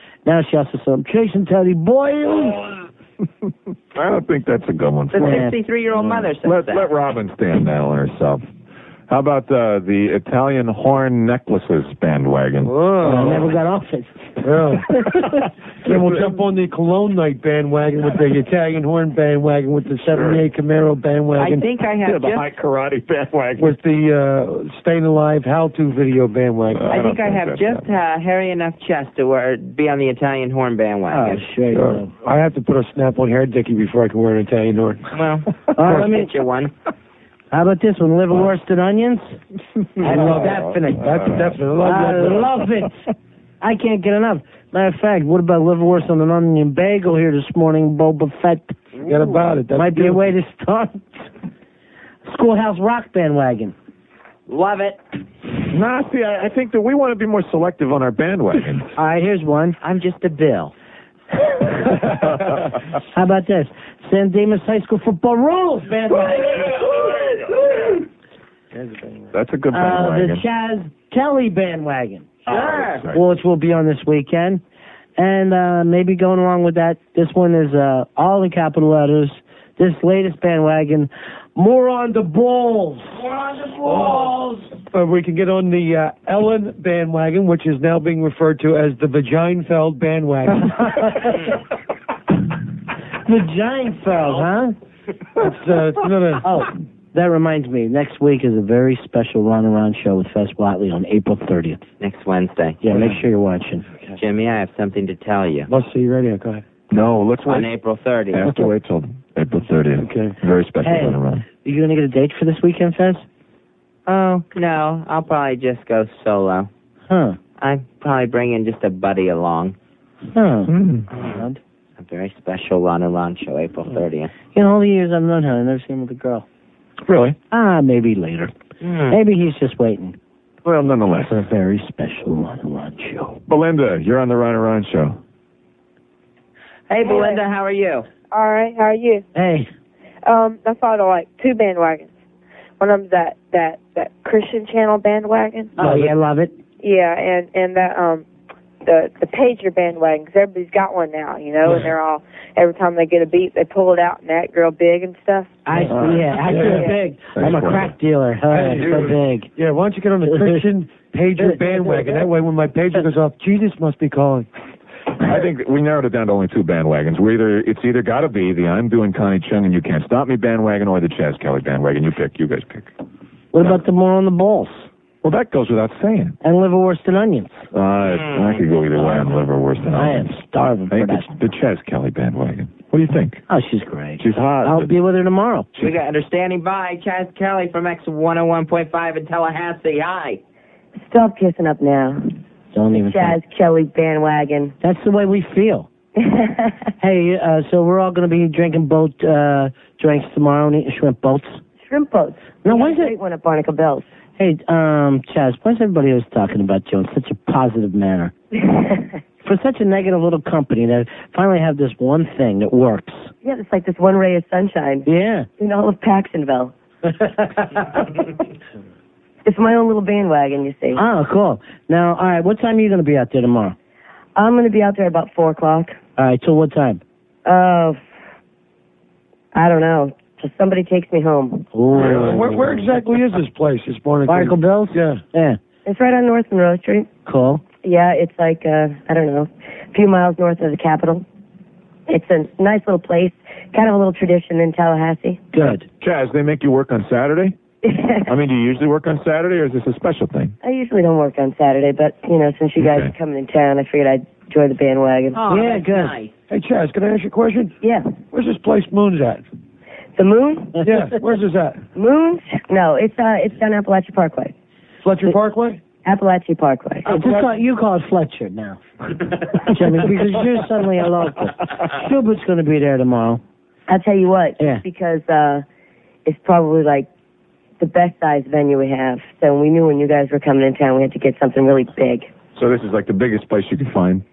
Now she also said, I'm chasing Teddy Boyle. I don't think that's a good one. The Let, Yeah. 63-year-old mother says let, that. let Robin stand that on herself. How about uh, the Italian horn necklaces bandwagon? Uh, Oh. I Whoa. never got off it. Yeah. Then we'll jump on the Cologne night bandwagon with the Italian horn bandwagon with the 78 I Camaro bandwagon. think I Yeah, have the just, high karate bandwagon. with the uh, Staying Alive How To video bandwagon. Uh, I, think don't I think have that's just uh, hairy enough chest to wear, be on the Italian horn Oh, bandwagon. sure you Uh, will. I have to put a snap on hair dicky before I can wear an Italian horn. Well, All right, I'll let me- get you one. How about this one? Liverwurst and onions? I love definite. That's definitely. I love I that. love it. I can't get enough. Matter of fact, what about liverwurst on an onion bagel here this morning, Boba Fett? Forget about it. That's Might be a beautiful. way to start. Schoolhouse rock bandwagon. Love it. Nah, see, I, I think that we want to be more selective on our bandwagon. All right, here's one. I'm just a bill. How about this? San Dimas High School football rules bandwagon. That's a good Uh, the bandwagon. Chaz Kelly bandwagon, Sure. which will be on this weekend. And uh, maybe going along with that, this one is uh, all in capital letters. This latest bandwagon, more on the balls. Uh, we can get on the uh, Ellen bandwagon, which is now being referred to as the Vaginefeld bandwagon. The giant fell, huh? it's, uh, it's another. Oh, that reminds me. Next week is a very special runaround show with Fess Watley on April 30th. Next Wednesday. Yeah, make sure you're watching. Jimmy, I have something to tell you. Must see radio. Go ahead. no, let's On wait. April 30th. I have to wait till April 30th. Okay. Very special Hey. runaround. Are you going to get a date for this weekend, Fess? Oh, no. I'll probably just go solo. Huh. I'm probably bringing just a buddy along. Huh. Hmm. A very special Lana Ron show, April 30th. In all the years I've known her, I've never seen him with a girl. Really? Hmm. Ah, maybe later. Maybe he's just waiting Well, nonetheless. for a very special one-on-one show. Belinda, you're on the Ron and Ron show. Hey, Belinda, how are you? All right, how are you? Hey, Um, I follow like two bandwagons. One of them that that that Christian channel bandwagon. oh yeah, love it. Yeah, and and the um the the pager bandwagons. Everybody's got one now, you know, and they're all every time they get a beat, they pull it out and act real big and stuff. I yeah, I feel big. I'm a crack dealer. Huh? Hey, so dude. big. Yeah, why don't you get on the Christian pager bandwagon? That way, when my pager goes off, Jesus must be calling. I think we narrowed it down to only two bandwagons. We're either it's either got to be the I'm doing Connie Chung and you can't stop me bandwagon or the Chaz Kelly bandwagon. You pick. You guys pick. What about the more on the balls Well, that goes without saying. and liverwurst and onions? Uh, I could go either way on liverwurst and Hmm. I am onions. starving I think for that. the, the Chaz Kelly bandwagon. What do you think? Oh, she's great. She's hot. I'll be with her tomorrow. We got understanding by Chaz Kelly from X 101.5 in Tallahassee. Hi. Stop kissing up now. Don't even. Jazz Think. Kelly bandwagon. That's the way we feel. Hey, uh, so we're all going to be drinking boat uh, drinks tomorrow and eating shrimp boats. Shrimp boats. Now, We why had is a it- Great one at Barnacle Bells. Hey, um, Chaz, why is everybody always talking about you in such a positive manner? yeah, For such a negative little company that finally have this one thing that works. it's like this one ray of sunshine Yeah. in all of Paxtonville. oh, It's my own little bandwagon, you see. Ah, cool. Now, all right, what time are you going to be out there tomorrow? I'm going to be out there about four o'clock. All right, till what time? Oh, I don't know. Till somebody takes me home. Ooh. Where, where exactly is this place? It's Barnacle. Barnacle Bills? Yeah. Yeah. It's right on North Monroe Street. Cool. Yeah, it's like uh, I don't know, a few miles north of the Capitol. It's a nice little place, kind of a little tradition in Tallahassee. Good. Chaz, they make you work on Saturday. I mean, do you usually work on Saturday, or is this a special thing? I usually don't work on Saturday, but you know, since you guys Okay. are coming in town, I figured I'd join the bandwagon. Oh, Yeah, that's good. Nice. Hey, Chaz, can I ask you a question? Yeah, Where's this place Moon's at? the moon, Yeah, where's this at? moons? No, it's uh, it's down Appalachia Parkway, Fletcher Parkway? Appalachia Parkway. Just call, you call it Fletcher now, Jimmy, because you're suddenly a local. Schubert's going to be there tomorrow. I'll tell you what, Yeah. because uh, it's probably like the best sized venue we have. So we knew when you guys were coming in town, we had to get something really big. So this is like the biggest place you can find.